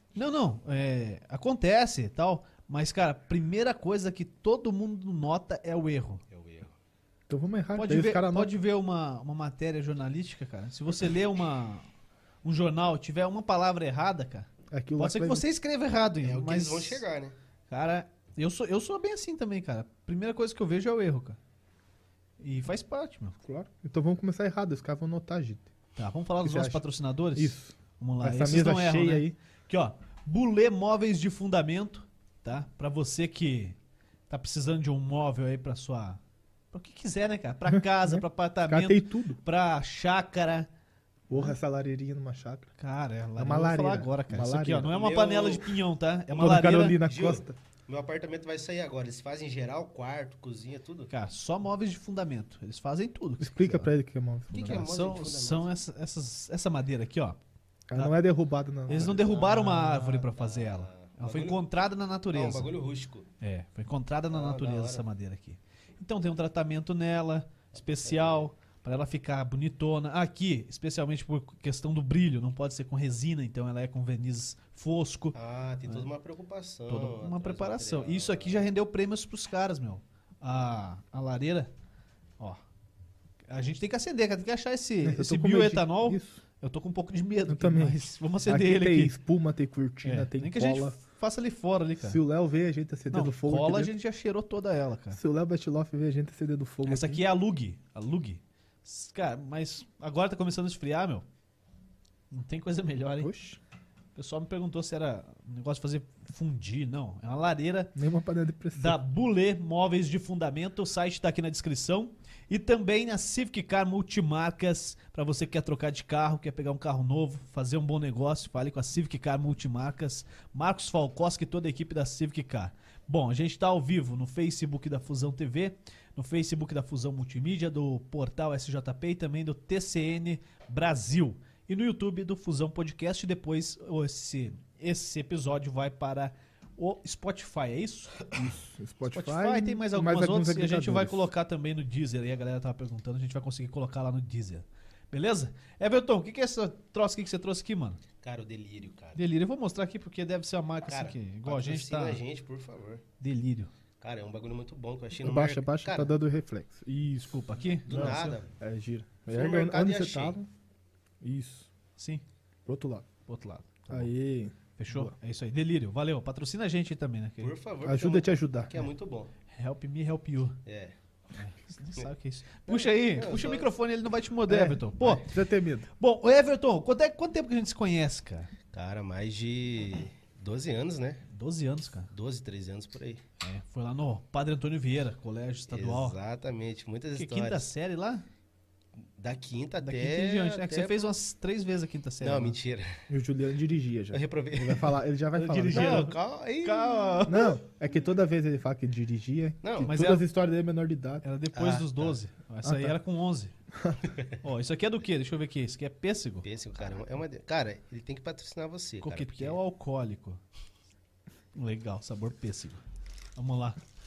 Não, não. é, acontece e tal. Mas, cara, a primeira coisa que todo mundo nota é o erro. É o erro. Então vamos errar. Pode daí os ver, cara pode ver uma, uma matéria jornalística, cara. Se você ler uma, um jornal tiver uma palavra errada, cara, não- aquilo lá pode ser que vai- você escreva errado. É hein, o que mas, eles vão chegar, né? Cara, eu sou, eu sou bem assim também, cara. Primeira coisa que eu vejo é o erro, cara. E faz parte, meu. Claro. Então vamos começar errado. Os caras vão notar, gente. Tá, vamos falar O que dos você nossos acha? patrocinadores? Isso. Vamos lá. Essa Esses mesa não erram, cheia né? aí. Aqui, ó. Bulê Móveis de Fundamento, tá? Pra você que tá precisando de um móvel aí pra sua... Pra o que quiser, né, cara? Pra É. casa, pra Os caras têm apartamento, tudo. pra chácara... Porra, essa lareirinha numa chácara. Cara, é uma uma lareira. lareira. falar agora, cara. Uma Isso aqui, ó, não é uma lareira. panela de pinhão, tá? É uma Dona lareira. Carolina Gil. Costa. Meu apartamento vai sair agora. Eles fazem geral, quarto, cozinha, tudo. Cara, só móveis de fundamento. Eles fazem tudo. Explica pra ele o que é móvel. que que é Cara, móvel de são, fundamento? são essa, essas, essa madeira aqui, ó. Ela não é derrubada, não. Tá. Eles não derrubaram uma Ah, árvore pra tá. fazer ela. Ela foi Bagulho- encontrada na Ah, um natureza. bagulho rústico. É, foi encontrada na Ah, da natureza hora. essa madeira aqui. Então tem um tratamento nela, especial, pra ela ficar bonitona. Aqui, especialmente por questão do brilho, não pode ser com resina, então ela é com verniz fosco. Ah, tem toda uma preocupação. Toda atrás uma do preparação. Ah, material. Isso aqui já rendeu prêmios pros caras, meu. A, a lareira, ó. A gente tem que acender, cara. Tem que achar esse, Eu tô esse com medo de- bioetanol. Isso. Eu tô com um pouco de medo, Eu cara, também. mas vamos acender Aqui ele tem aqui. espuma, tem cortina, É, tem nem que a gente cola. faça ali fora, ali, cara. Se o Léo vê a gente acendendo Não, fogo. cola a aqui dentro- gente já cheirou toda ela, cara. Se o Léo Batiloff vê a gente acendendo fogo. Essa aqui é a Lug. A Lug. S- Cara, mas agora tá começando a esfriar, meu. Não tem coisa melhor, hein? Oxe. O pessoal me perguntou se era um negócio de fazer fundir. Não, é uma lareira Nem uma panela de pressão. da Bulê Móveis de Fundamento. O site está aqui na descrição. E também a Civic Car Multimarcas, para você que quer trocar de carro, quer pegar um carro novo, fazer um bom negócio, fale com a Civic Car Multimarcas, Marcos Falcoski e toda a equipe da Civic Car. Bom, a gente está ao vivo no Facebook da Fusão TV, no Facebook da Fusão Multimídia, do portal SJP e também do TCN Brasil. E no YouTube do Fusão Podcast. E depois esse, esse episódio vai para o Spotify, é isso? Isso, Spotify, Spotify, tem mais algumas alguns outras e a gente vai agregadores. colocar também no Deezer. Aí a galera tava perguntando, a gente vai conseguir colocar lá no Deezer. Beleza? Everton, o que, que é essa troça aqui que você trouxe aqui, mano? Cara, o delírio, cara. Delírio. Eu vou mostrar aqui porque deve ser a marca Cara, assim que. Igual a gente patrocina tá. a gente, por favor. Delírio. Cara, é um bagulho muito bom que eu achei no Abaixa, merc- abaixa, Cara, tá dando reflexo. Isso. Desculpa, aqui? do Não, nada. É, gira. Fui É, no mercado onde e você achei. tava? Isso. Sim, Pro outro lado. pro outro lado. Tá bom. Aí. Fechou? É isso aí. Delírio. Valeu. Patrocina a gente também, né? que- Por favor. Ajuda a te que é ajudar. muito- Que é muito bom. Help me, help you. É. Você não sabe o que é isso. Puxa aí, Não, puxa o tô- microfone, ele não vai te morder, É. Everton. Pô, Precisa ter medo. bom, ô Everton, quanto, é- quanto tempo que a gente se conhece, cara? Cara, mais de 12 anos, né? 12 anos, cara. 12, 13 anos por aí. É, foi lá no Padre Antônio Vieira, colégio estadual. Exatamente. Muitas Que quinta histórias. série lá? Da quinta Da até. quinta em diante. É que até- você fez umas três vezes a quinta série. Não, né? mentira. E o Juliano dirigia já. Eu reprovei. Ele vai falar, ele já vai Eu falar. né? dirigia. Não, calma aí. Calma. Não, é que toda vez ele fala que dirigia. Não, que mas todas é- as histórias dele é menor de idade. Era depois Ah, dos 12. Essa Ah, aí tá. era com 11. Ó, isso aqui é do quê? Deixa eu ver aqui. Isso aqui é pêssego? Pêssego, cara. É uma... de- Cara, ele tem que patrocinar você. cara, Coquetel é porque- alcoólico. Legal, sabor pêssego. Vamos lá.